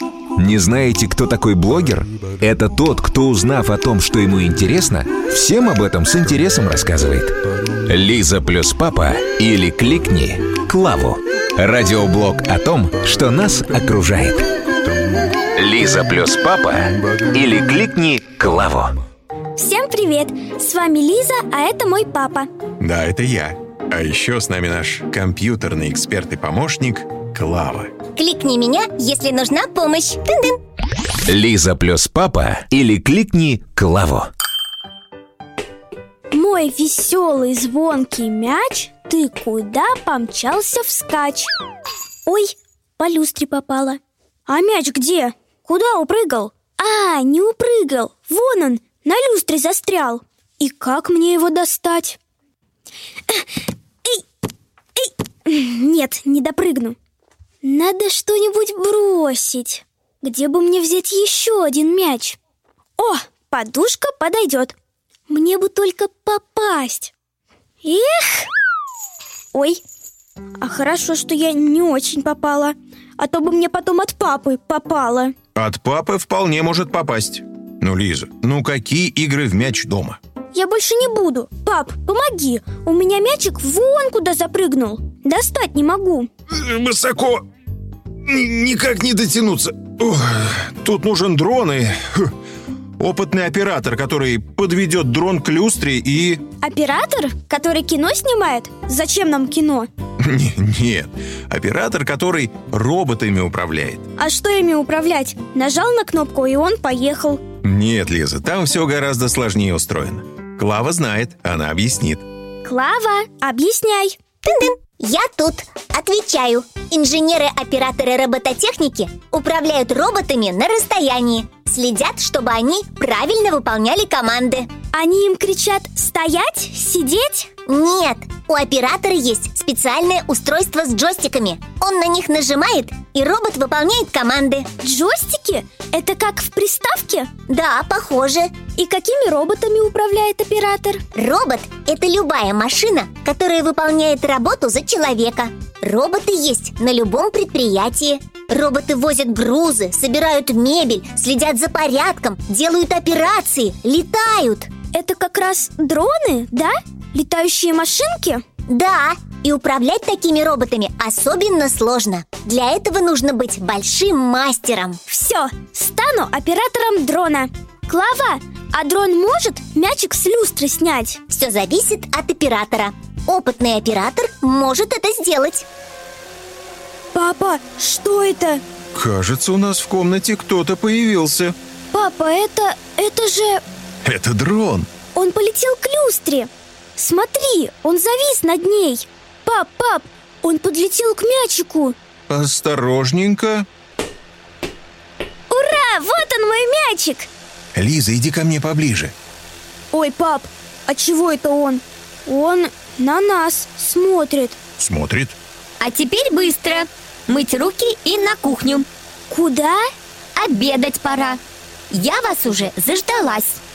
Не знаете, кто такой блогер? Это тот, кто, узнав о том, что ему интересно, всем об этом с интересом рассказывает. Лиза плюс папа или кликни Клаву. Радиоблог о том, что нас окружает. Лиза плюс папа или кликни Клаву. Всем привет! С вами Лиза, а это мой папа. Да, это я. А еще с нами наш компьютерный эксперт и помощник Клава. Кликни меня, если нужна помощь. Тын-тын. Лиза плюс папа или кликни Клаву. Мой веселый звонкий мяч, ты куда помчался вскачь? Ой, по люстре попала. А мяч где? Куда упрыгал? А, не упрыгал. Вон он, на люстре застрял. И как мне его достать? Нет, не допрыгну. Надо что-нибудь бросить. Где бы мне взять еще один мяч? О, подушка подойдет. Мне бы только попасть. Эх! Ой, а хорошо, что я не очень попала. А то бы мне потом от папы попало. От папы вполне может попасть. Ну, Лиза, ну какие игры в мяч дома? Я больше не буду. Пап, помоги. У меня мячик вон куда запрыгнул. Достать не могу. Высоко. Никак не дотянуться. тут нужен дрон и хм, опытный оператор, который подведет дрон к люстре и... Оператор, который кино снимает? Зачем нам кино? Нет, оператор, который роботами управляет. А что ими управлять? Нажал на кнопку, и он поехал. Нет, Лиза, там все гораздо сложнее устроено. Клава знает, она объяснит. Клава, объясняй. Я тут отвечаю. Инженеры-операторы робототехники управляют роботами на расстоянии. Следят, чтобы они правильно выполняли команды. Они им кричат «стоять», «сидеть»? Нет, у оператора есть специальное устройство с джойстиками. Он на них нажимает, и робот выполняет команды. Джойстики? Это как в приставке? Да, похоже. И какими роботами управляет оператор? Робот – это любая машина, которая выполняет работу за человека. Роботы есть на любом предприятии. Роботы возят грузы, собирают мебель, следят за порядком, делают операции, летают. Это как раз дроны, да? Летающие машинки? Да, и управлять такими роботами особенно сложно. Для этого нужно быть большим мастером. Все, стану оператором дрона. Клава, а дрон может мячик с люстры снять? Все зависит от оператора. Опытный оператор может это сделать. Папа, что это? Кажется, у нас в комнате кто-то появился. Папа, это... это же... Это дрон. Он полетел к люстре. Смотри, он завис над ней. Пап, пап, он подлетел к мячику. Осторожненько. Ура, вот он мой мячик. Лиза, иди ко мне поближе. Ой, пап, а чего это он? Он на нас смотрит. Смотрит. А теперь быстро. Мыть руки и на кухню. Куда? Обедать пора. Я вас уже заждалась.